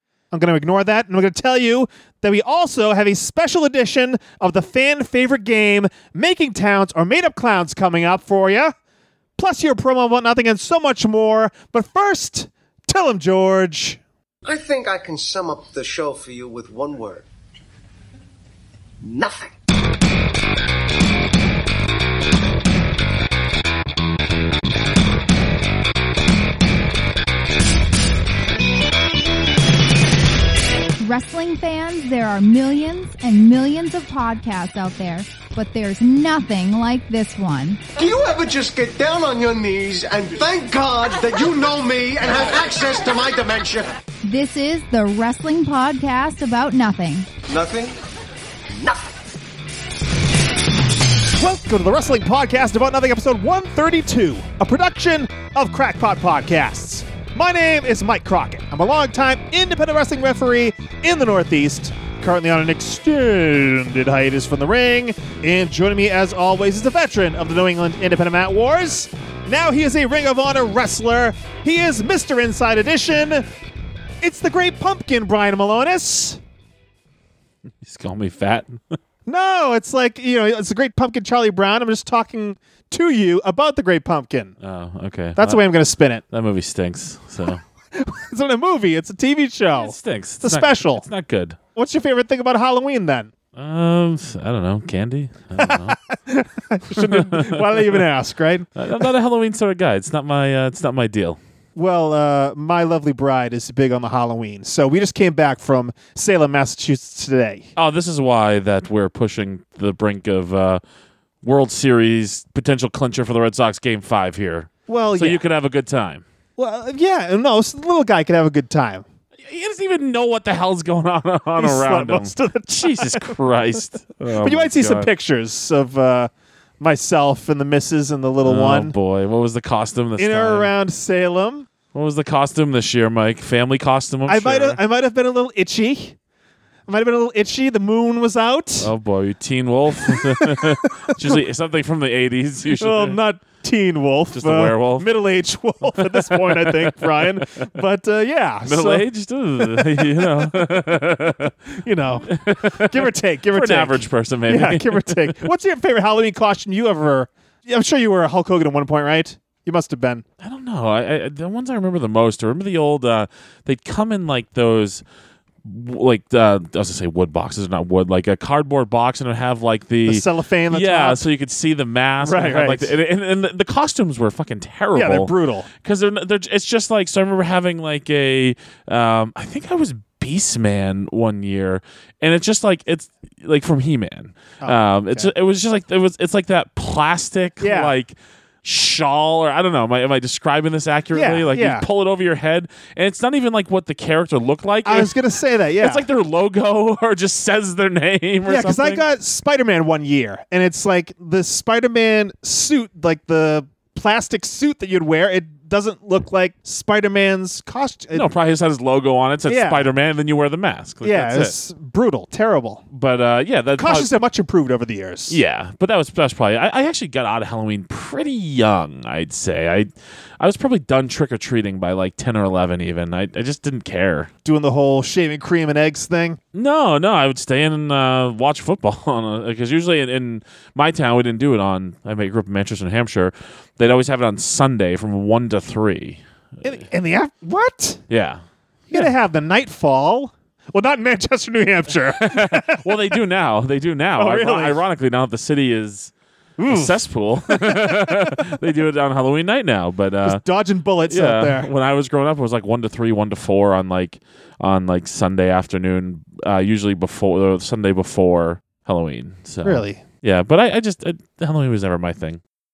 I'm going to ignore that, and I'm going to tell you that we also have a special edition of the fan favorite game, Making Towns or Made Up Clowns, coming up for you. Plus your promo about nothing and so much more. But first, tell him, George. I think I can sum up the show for you with one word. Nothing. Wrestling fans, there are millions and millions of podcasts out there, but there's nothing like this one. Do you ever just get down on your knees and thank God that you know me and have access to my dementia? This is the Wrestling Podcast About Nothing. Nothing? Nothing. Welcome to the Wrestling Podcast About Nothing, episode 132, a production of Crackpot Podcasts. My name is Mike Crockett. I'm a longtime independent wrestling referee in the Northeast, currently on an extended hiatus from the ring. And joining me, as always, is the veteran of the New England Independent Mat Wars. Now he is a Ring of Honor wrestler. He is Mr. Inside Edition. It's the great pumpkin, Brian Malonis. He's calling me fat. No, it's like, you know, it's the great pumpkin, Charlie Brown. I'm just talking to you about the great pumpkin. oh, okay. That's the way I'm going to spin it. That movie stinks. So It's not a movie. It's a TV show. it stinks. It's a not- special. It's not good. What's your favorite thing about Halloween then? Um, I don't know. Candy. Uh, I don't know. Shouldn't have- why did I even ask, right? I'm not a Halloween sort of guy. It's not my. Uh, it's not my deal. Well, uh, my lovely bride is big on the Halloween, so we just came back from Salem, Massachusetts today. Oh, this is why that we're pushing the brink of uh, World Series potential clincher for the Red Sox Game Five here. Well, so yeah. you could have a good time. Well, uh, yeah, no, so the little guy could have a good time. He doesn't even know what the hell's going on, on He slept around him. Oh most of the time. Jesus Christ! but you might see some pictures of uh, myself and the missus and the little Oh one boy, what was the costume this in time? or around Salem. What was the costume this year, Mike? Family costume. I'm I sure. might have, I might have been a little itchy. I might have been a little itchy. The moon was out. Oh boy, you Teen Wolf. It's usually something from the '80s. Usually, Well, not Teen Wolf, uh, Just a werewolf. middle-aged wolf at this point, I think, Brian. But uh, yeah, so, middle-aged. you know, you know, give or take, give or for an take, average person, maybe. yeah, give or take. What's your favorite Halloween costume you ever? yeah, I'm sure you were a Hulk Hogan at one point, right? You must have been. I don't know. I, I the ones I remember the most. I remember the old. Uh, they'd come in like those, w- like uh, I was gonna say wood boxes, not wood, like a cardboard box, and it'd have like the, The cellophane on the yeah, top. so you could see the mask. Right, and have, Like right. the, and, and the, the costumes were fucking terrible. Yeah, they're brutal. because they're, n- they're it's just like so i remember having like a um i think i was beastman one year and it's just like it's like from he-man Oh, um it's it was just like it was it's like that plastic Yeah. like shawl or i don't know am i, am I describing this accurately Yeah, like yeah. you pull it over your head and it's not even like what the character looked like I It- was gonna say that. Yeah, it's like their logo or just says their name or yeah, because something I got Spider-Man one year, and it's like the Spider-Man suit, like the plastic suit that you'd wear. It doesn't look like Spider-Man's costume. no, probably just has his logo on it. Says Yeah. Spider-Man, and then you wear the mask. Like, yeah, that's it's it. brutal, terrible. But uh, yeah, that's probably- Costumes have much improved over the years. Yeah, but that was that's probably. I, I actually got out of Halloween pretty young. I'd say I, I was probably done trick or treating by like ten or eleven. Even I, I just didn't care. doing the whole shaving cream and eggs thing. No, no, I would stay in and uh, watch football on because usually in, in my town we didn't do it on. I mean, I grew up in Manchester, New Hampshire. They'd always have it on Sunday from one to three. And, and the af- what? Yeah. You gotta have the nightfall. Well, not in Manchester, New Hampshire. Well, they do now. They do now. Oh, Iro- really? Ironically, now that the city is a cesspool, they do it on Halloween night now. But uh, Just dodging bullets out there. When I was growing up, it was like one to three, one to four on like on like Sunday afternoon, uh, usually before uh, Sunday before Halloween. So Really. yeah. But I, I just I, Halloween was never my thing.